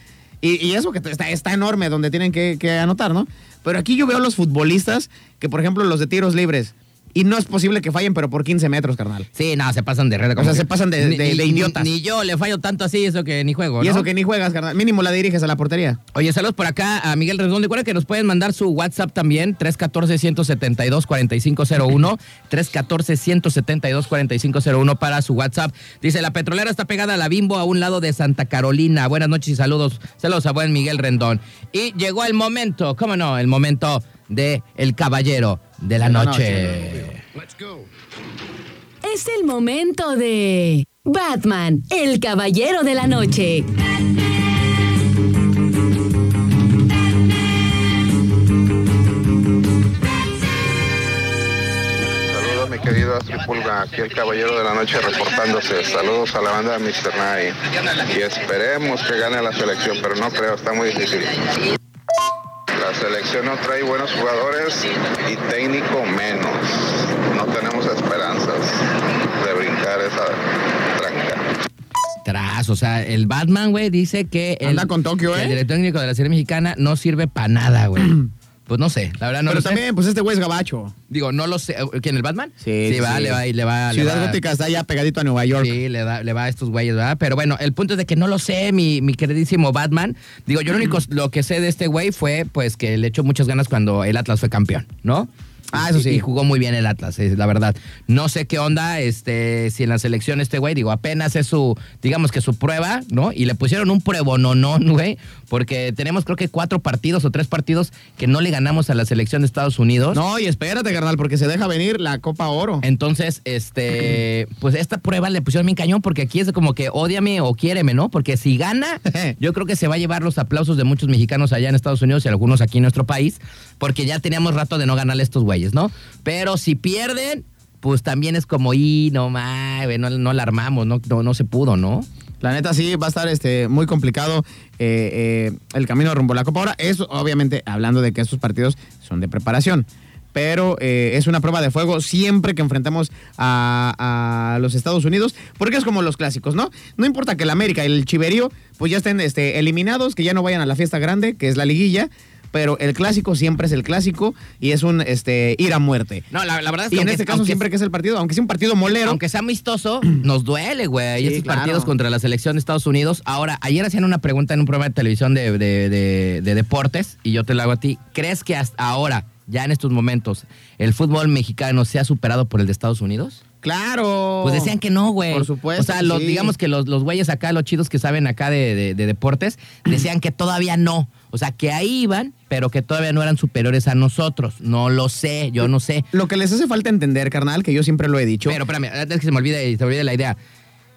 Y, y eso que está, está enorme donde tienen que, que anotar, ¿no? Pero aquí yo veo a los futbolistas que, por ejemplo, los de tiros libres. Y no es posible que fallen, pero por 15 metros, carnal. Sí, no, se pasan de red. sea, se pasan de- de- de idiotas. Ni, yo le fallo tanto así, eso que ni juego, Y ¿no? eso que ni juegas, carnal. Mínimo la diriges a la portería. Oye, saludos por acá a Miguel Redondo. Recuerda que nos pueden mandar su WhatsApp también, 314-172-4501, 314-172-4501 para su WhatsApp. Dice, la petrolera está pegada a la Bimbo a un lado de Santa Carolina. Buenas noches y saludos. Saludos a buen Miguel Rendón. Y llegó el momento, cómo no, el momento de El Caballero de la De la Noche. Es el momento de Batman, el Caballero de la Noche. Saludos mi querido Astro Pulga, aquí el caballero de la noche reportándose. Saludos a la banda de Mr. Night. Y esperemos que gane la selección, pero no creo, está muy difícil. La selección no trae buenos jugadores y técnico menos. No tenemos esperanzas de brincar esa tranca. Tras, o sea, el Batman, güey, dice que el, Anda con Tokio, que ¿eh? el director técnico de la serie mexicana no sirve para nada, güey. Pues no sé, la verdad no pero lo sé. también, pues este güey es gabacho. Digo, no lo sé. ¿Quién, el Batman? Sí, Sí, va, sí. le va, y le va. le Ciudad va. Gótica está ya pegadito a Nueva York. Sí, le, da- le va a estos güeyes, ¿verdad? Pero bueno, el punto es de que no lo sé, mi, mi queridísimo Batman. Digo, yo lo único lo que sé de este güey fue pues que le echó muchas ganas cuando el Atlas fue campeón, ¿no? Ah, eso Y- sí. Y jugó muy bien el Atlas, es la verdad. No sé qué onda, este, si en la selección este güey, digo, apenas es su, digamos que su prueba, ¿no? Y le pusieron un pruebononón, güey, porque tenemos creo que cuatro partidos o tres partidos que no le ganamos a la selección de Estados Unidos. No, y espérate, carnal, porque se deja venir la Copa Oro. Entonces, este, pues esta prueba le pusieron bien cañón porque aquí es como que odiame o quiéreme, ¿no? Porque si gana, yo creo que se va a llevar los aplausos de muchos mexicanos allá en Estados Unidos y algunos aquí en nuestro país, porque ya teníamos rato de no ganarle a estos güeyes, ¿no? Pero si pierden, pues también es como, y no mames, güey, no, no la armamos, no, no, no se pudo, ¿no? La neta sí va a estar este, muy complicado eh, eh, el camino rumbo a la Copa. Ahora, eso obviamente hablando de que estos partidos son de preparación. Pero eh, es una prueba de fuego siempre que enfrentamos a, a los Estados Unidos, porque es como los clásicos, ¿no? No importa que el América y el Chiverío pues ya estén este, eliminados, que ya no vayan a la fiesta grande, que es la liguilla, pero el clásico siempre es el clásico y es un este, ir a muerte. No, la, la verdad es que Y en aunque- este caso aunque- siempre que es el partido, aunque sea un partido molero, Aunque sea amistoso, nos duele, güey. Sí, estos claro. partidos contra la selección de Estados Unidos. Ahora, ayer hacían una pregunta en un programa de televisión de, de- de- de deportes y yo te la hago a ti. ¿Crees que hasta ahora, ya en estos momentos, el fútbol mexicano se ha superado por el de Estados Unidos? claro. Pues decían que no, güey. Oh, Por supuesto O sea, que los, sí. digamos que los, los güeyes acá, los chidos que saben acá de, de- de deportes, decían que todavía no. O sea, que ahí iban, pero que todavía no eran superiores a nosotros. No lo sé, yo no sé. Lo que les hace falta entender, carnal, que yo siempre lo he dicho. Pero espérame, antes que se me olvide, se me olvide la idea.